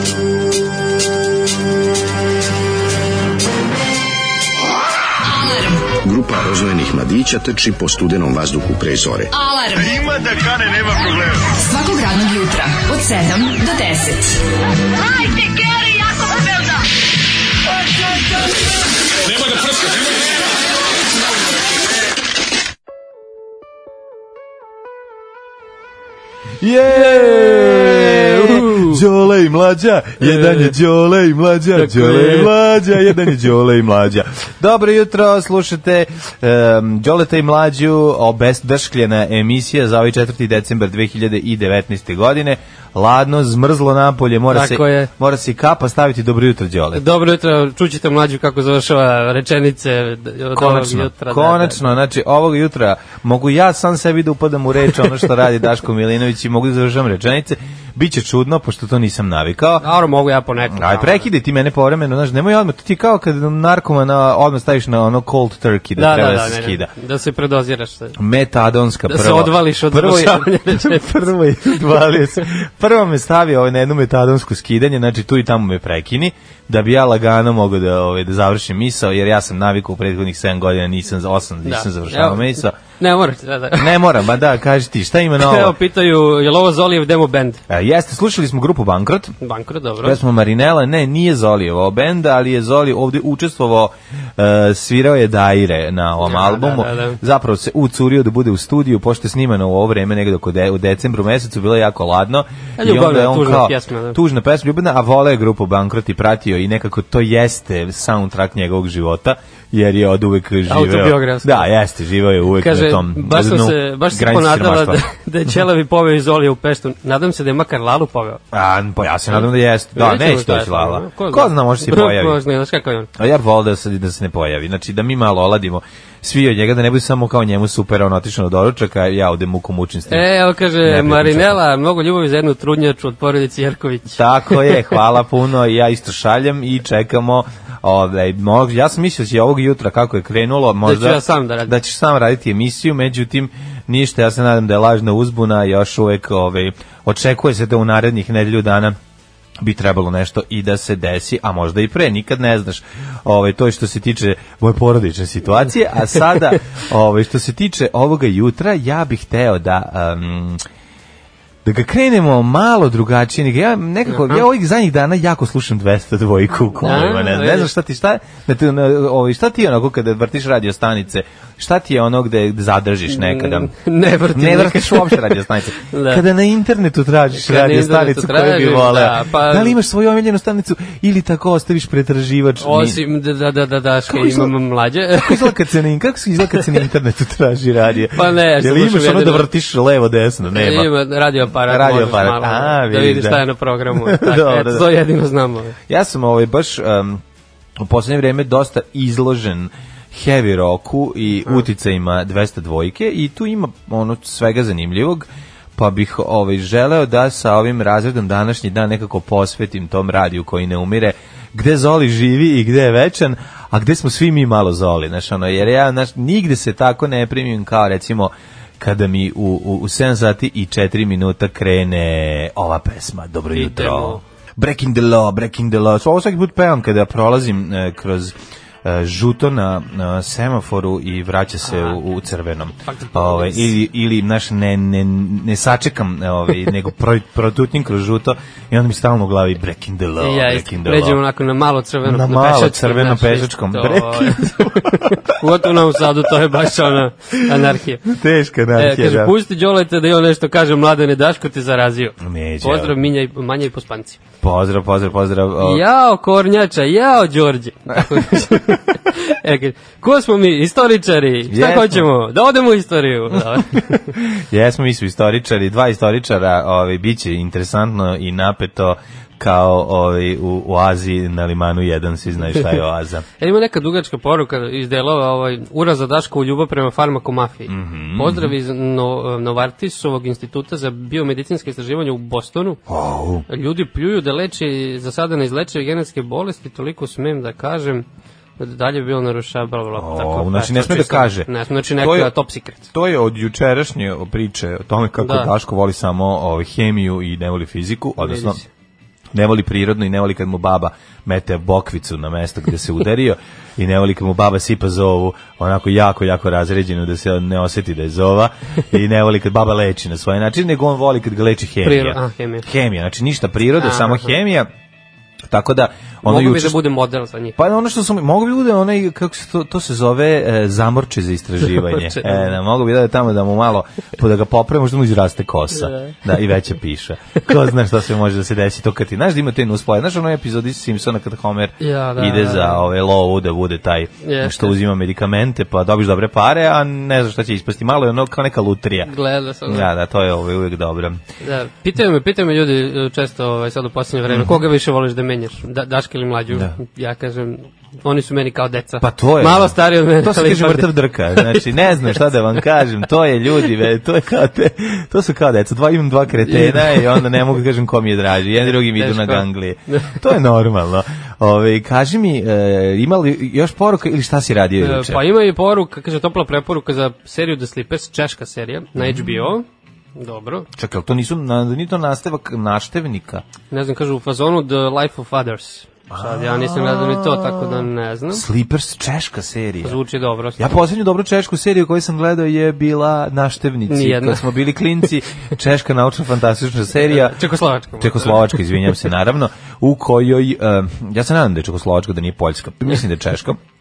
in mine. Grupa rozvojenih mladića trči po studenom vazduhu pre zore. Alarm. Ima da kane, nema problema. Svakog radnog jutra, od 7 do 10. Je! Uh. Đole i mlađa, jedan je Đole i mlađa, E, Tako Đole je. i mlađa, jedan je Đole i mlađa. Dobro jutro, slušate um, Đoleta i mlađu, obesdaškljena emisija za ovaj 4. decembar 2019. godine. Ladno, zmrzlo napolje, mora se, Tako je. mora se i kapa staviti dobro jutro Đole. Dobro jutro, čućete mlađu kako završava rečenice d- od Konačno, ovog jutra. konačno, znači ovog jutra mogu ja sam sebi da upadam u reč ono što radi Daško Milinović i mogu da završavam rečenice. Biće čudno, pošto to nisam navikao. Da, da. Dobro, mogu ja ponekad. Aj, da. prekidi ti mene povremeno, znaš, nemoj odmah, to ti je kao kad narkomana odmah staviš na ono cold turkey da, Da, da, treba da, da, se ne, ne, skida. da se predoziraš se. Metadonska Da prva. se odvališ od prvo je, izvršavanja rečenica. prvo je, odvalio se. Prvo me stavio ovaj, na jedno metadonsko skidanje, znači tu i tamo me prekini, da bi ja lagano mogao da, ovaj, da završim misao, jer ja sam navikao u prethodnih 7 godina, nisam, 8, nisam da. završavao Evo, misao. Ne morate, da, da. Ne moram, ma da, kaži ti, šta ima Evo, novo? pitaju, je li ovo Zolijev demo band? E, Jeste, slušali smo grupu Bankrot, Bankro, dobro. Pesma Marinela, ne, nije Zolijevao benda, ali je Zoli ovde učestvovao, e, svirao je Daire na ovom Da, albumu. da, da, da. Zapravo se ucurio da bude u studiju, pošto je snimano u ovo vreme, negde oko de, u decembru mesecu, bilo je jako ladno. A ljubavna, tužna pjesma, da. Tužna pesma, ljubavna, a vole je grupu Bankrot i pratio i nekako to jeste soundtrack njegovog života, jer je od uvek živeo. Autobiografski. Da, jeste, živeo je uvek Kaže, na tom baš sam dnu se, baš se granice ponadala siromaštva. da, da je Ćelavi poveo iz Zolija u Peštu. Nadam se da je makar Lalu poveo. A, pa ja se nadam da jeste. Da, Vidjet ćemo neće šta je doći to. Lala. Ko zna, može se i pojavi. Možda, znaš kako je on. A ja bi volao da se, da se ne pojavi. Znači, da mi malo oladimo svi od njega, da ne bude samo kao njemu super, on otišao na doručak, a ja ovde muku mučim s tim. E, evo Ne kaže, bi Marinela, mnogo ljubavi za jednu trudnjaču od porodice Jerković. Tako je, hvala puno, ja isto šaljem i čekamo Ove, mog, ja sam mislio da će ovog jutra kako je krenulo možda, ću ja sam da radim. da ćeš sam raditi emisiju međutim ništa, ja se nadam da je lažna uzbuna još uvek ove, očekuje se da u narednih nedelju dana bi trebalo nešto i da se desi, a možda i pre, nikad ne znaš. Ovaj to je što se tiče moje porodične situacije, a sada ovaj što se tiče ovoga jutra, ja bih hteo da um, da ga krenemo malo drugačije. nego Ja nekako ja ovih zadnjih dana jako slušam 200 dvojku u kolima, ne, A, ne vidiš. znam šta ti šta, ne, ti, ne, ovaj šta ti je onako kada vrtiš radio stanice, šta ti je ono gde zadržiš nekada? Mm. Ne vrtim ne nikad. vrtiš uopšte radio stanice. Da. Kada na internetu tražiš Kada na radio internetu stanicu koju bi tražiš, voleo. da, pa- da li imaš svoju omiljenu stanicu ili tako ostaviš pretraživač? Osim da da da da daške Kako izgleda- imam mlađe. Kako izgleda kad se na, kako se izgleda kad se na internetu traži radio? Pa ne, što Je li imaš slušam ono da jedino- vrtiš levo desno? Nema. Ima radio aparat, Radio radio aparat, Malo, a, da vidiš, vidiš da. šta je na programu. Tako, Dobro, eto, da. to jedino znamo. Ja sam ovaj baš um, u poslednje vreme dosta izložen heavy roku i uticajima 200 dvojke i tu ima ono svega zanimljivog pa bih ovaj želeo da sa ovim razredom današnji dan nekako posvetim tom radiju koji ne umire gde Zoli živi i gde je večan a gde smo svi mi malo Zoli znaš, ono, jer ja znaš, nigde se tako ne primim kao recimo kada mi u, u, u 7 sati i 4 minuta krene ova pesma Dobro jutro Idemo. Breaking the Law, Breaking the Law. Ovo svaki put pevam kada prolazim e, kroz e, žuto na, na semaforu i vraća se u, u crvenom. Ove, ili, ili naš, ne, ne, ne sačekam, e, ove, nego pro, protutnjem kroz žuto i onda mi stalno u glavi Breaking the Law, I ja isto Breaking the pređem Law. onako na malo crveno, Na na, malo pešačkom, crveno znaš, isto, pešačkom, to- prekid. Pogotovo na Novom Sadu, to je baš ona anarhija. Teška E, anarhija, kaže, da. pusti Đoleta da i on nešto kaže, mladene, Daško te zarazio. Neće, Pozdrav, evo. Minja i, Manja i Pospanci. Pozdrav, pozdrav, pozdrav. ovaj. O, Jao, Kornjača, jao, Đorđe. e, kaže, ko smo mi, istoričari? Šta Jesmo. hoćemo? Da odemo u istoriju. Da. Jesmo, mi su istoričari, dva istoričara, ovaj, bit će interesantno i napeto kao ovaj, u, u Aziji na limanu 1, svi znaju šta je oaza. E, ima neka dugačka poruka iz delova ovaj, uraza Daška u ljubav prema farmakomafiji. Mm Mhm. -hmm. Pozdrav iz no, Novartisovog instituta za biomedicinske istraživanja u Bostonu. Oh. Ljudi pljuju da leči, za sada ne izleče genetske bolesti, toliko smem da kažem dalje bi bilo narušava, bla, bla, bla, O, tako. znači, eto, ne sme da čisto- kaže. Ne, znači, To neko je- je top secret. To je od jučerašnje priče o tome kako da. Da. Daško voli samo ovaj, hemiju i ne voli fiziku, odnosno Vidi se. ne voli prirodno i ne voli kad mu baba mete bokvicu na mesto gde se udario i ne voli kad mu baba sipa zovu onako jako, jako razređeno da se ne oseti da je zova i ne voli kad baba leči na svoj način, nego on voli kad ga leči hemija. Priro- a, hemija. Hemija, znači ništa priroda, Aha. samo hemija. Tako da, ono Mogu bi juče da bude model za njih. Pa ono što sam, mogu bi bude onaj, kako se to, to se zove, e, zamorče za istraživanje. Zamorče. E, da, mogu bi da je tamo da mu malo, po da ga popre, možda mu izraste kosa. Da, i veća piša. Ko zna šta sve može da se desi, to kad ti, znaš da ima te nuspojave, znaš onaj epizod iz Simpsona kad Homer Ja, da, ide da, za da. ove lovu da bude taj, Jeste. što uzima medikamente, pa dobiš dobre pare, a ne znaš šta će ispasti, malo je ono kao neka lutrija. Gleda sam. Da, da, to je ovaj, uvijek dobro. Da, pitaju me, pitaju me ljudi e, često ovaj, sad u posljednje vreme, koga više voliš da menjaš, da, Daška ili mlađu? Mm. Da. Ja kažem, oni su meni kao deca. Pa to je. Malo stariji od mene. To se ali pa- e, kaže ipak mrtav deca. drka. Znači, ne znam šta da vam kažem. To je ljudi, ve, to je kao te, to su kao deca. Dva, imam dva kretena i onda ne mogu da kažem kom je draži. Jedan i drugi mi idu na Teško. ganglije. To je normalno. Ove, kaži mi, e, ima li još poruka ili šta si radio E, juče? Pa ima i poruka, kaže topla preporuka za seriju The Slippers, češka serija, na Mm. HBO. Dobro. Čekaj, ali to nisu, na, nije to nastavak naštevnika? Ne znam, kažu u fazonu The Life of Others. Sad, ja nisam gledao ni to, tako da ne znam. Sleepers, češka serija. Zvuči dobro. Ja poslednju dobru češku seriju koju sam gledao je bila Naštevnici. Nijedna. Kad smo bili klinci, češka naučno-fantastična serija. Čekoslovačka. Čekoslovačka, izvinjam se, naravno, u kojoj, eh, ja se nadam da je Čekoslovačka, da nije Poljska, mislim da je Češka,